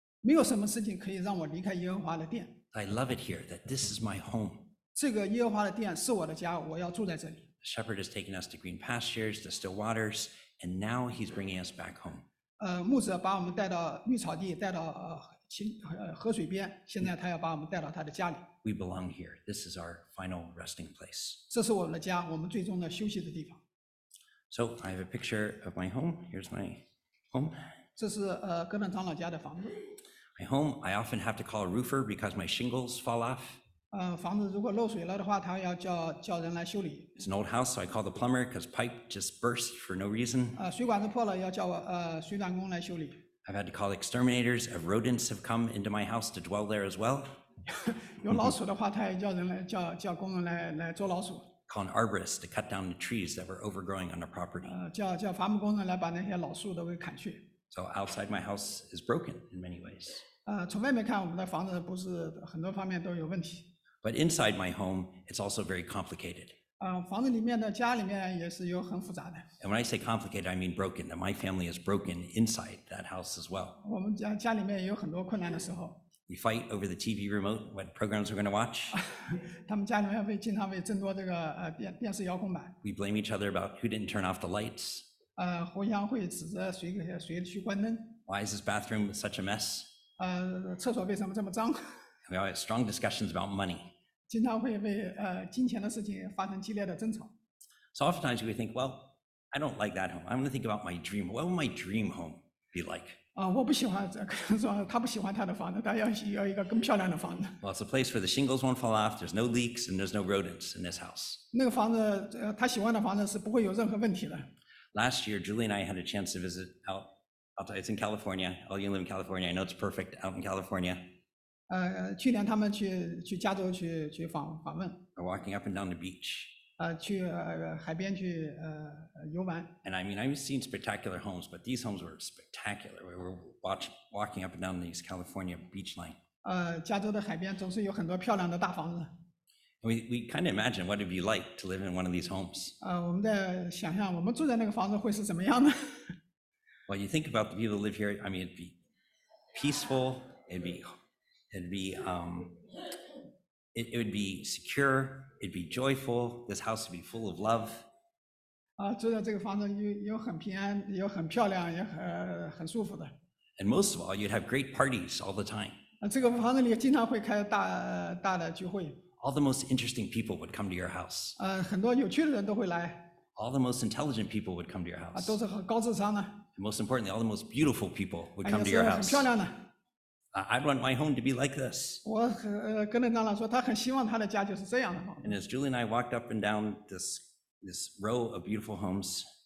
没有什么事情可以让我离开耶和华的殿。 I love it here, that this is my home. 这个耶和华的殿是我的家，我要住在这里。 The shepherd has taken us to green pastures, to still waters, and now he's bringing us back home. 呃，牧者把我们带到绿草地，带到呃清呃河水边，现在他要把我们带到他的家里， We belong here. This is our final resting place. 这是我们的家，我们最终的休息的地方。 So I have a picture of my home. Here's my home. 这是呃格朗长老家的房子， My home, I often have to call a roofer because my shingles fall off. 呃，房子如果漏水了的话，他要叫叫人来修理， It's an old house, so I call the plumber because pipe just burst for no reason. 呃，水管子破了要叫呃水管工来修理， I've had to call exterminators. If rodents have come into my house to dwell there as well, 有老鼠的话，他也叫人来叫叫工人来来捉老鼠， call an arborist to cut down the trees that were overgrowing on the property. 呃，叫叫伐木工人来把那些老树都给砍去。 So outside my house is broken in many ways. 呃，从外面看，我们的房子不是很多方面都有问题。 But inside my home, it's also very complicated. 呃，房子里面的家里面也是有很复杂的。 And when I say complicated, I mean broken, that my family is broken inside that house as well. 我们家家里面也有很多困难的时候， We fight over the TV remote, what programs we're going to watch. 他们家里面会经常会争夺这个呃电电视遥控板，呃 We blame each other about who didn't turn off the lights. 呃，互相会指责谁给谁去关灯。 Why is this bathroom such a mess? 呃，厕所为什么这么脏？ We all had strong discussions about money. 经常会为呃金钱的事情发生激烈的争吵。 So oftentimes we think, well, I don't like that home. I'm going to think about my dream. What will my dream home be like? 啊、我不喜欢，这可能说他不喜欢他的房子，他要要一个更漂亮的房子。 Well, it's a place where the shingles won't fall off, there's no leaks, and there's no rodents in this house. 那个房子，呃，他喜欢的房子是不会有任何问题的。 Last year, Julie and I had a chance to visit out. out it's in California. All you live in California. I know it's perfect out in California. 呃，去年他们去去加州去去访访问， We're walking up and down the beach. 呃，去呃海边去呃呃游玩， And I mean, I've seen spectacular homes, but these homes were spectacular. We were watch, walking up and down these California beach line. 呃，加州的海边总是有很多漂亮的大房子。 And we, we kind of imagine what it'd be like to live in one of these homes. 呃，我们在想象我们住在那个房子会是怎么样的。 Well, you think about the people that live here. I mean, it'd be peaceful. It'd be, it'd be, um, it, it would be secure. It'd be joyful. This house would be full of love. 啊、住在这个房子有有很平安，有很漂亮，也很很舒服的。 And most of all, you'd have great parties all the time. 呃，这个房子里经常会开大大的聚会， All the most interesting people would come to your house. 呃，很多有趣的人都会来， All the most intelligent people would come to your 啊， house. 都 And 是很高智商的， most importantly, all the most beautiful people would 啊 come 也 to your 是很 house. 漂 I- 亮的。 I'd want my home to be like this. 我很呃跟着张老说，他很希望他的家就是这样的房子。 And as Julie and I walked up and down this, this row of beautiful homes,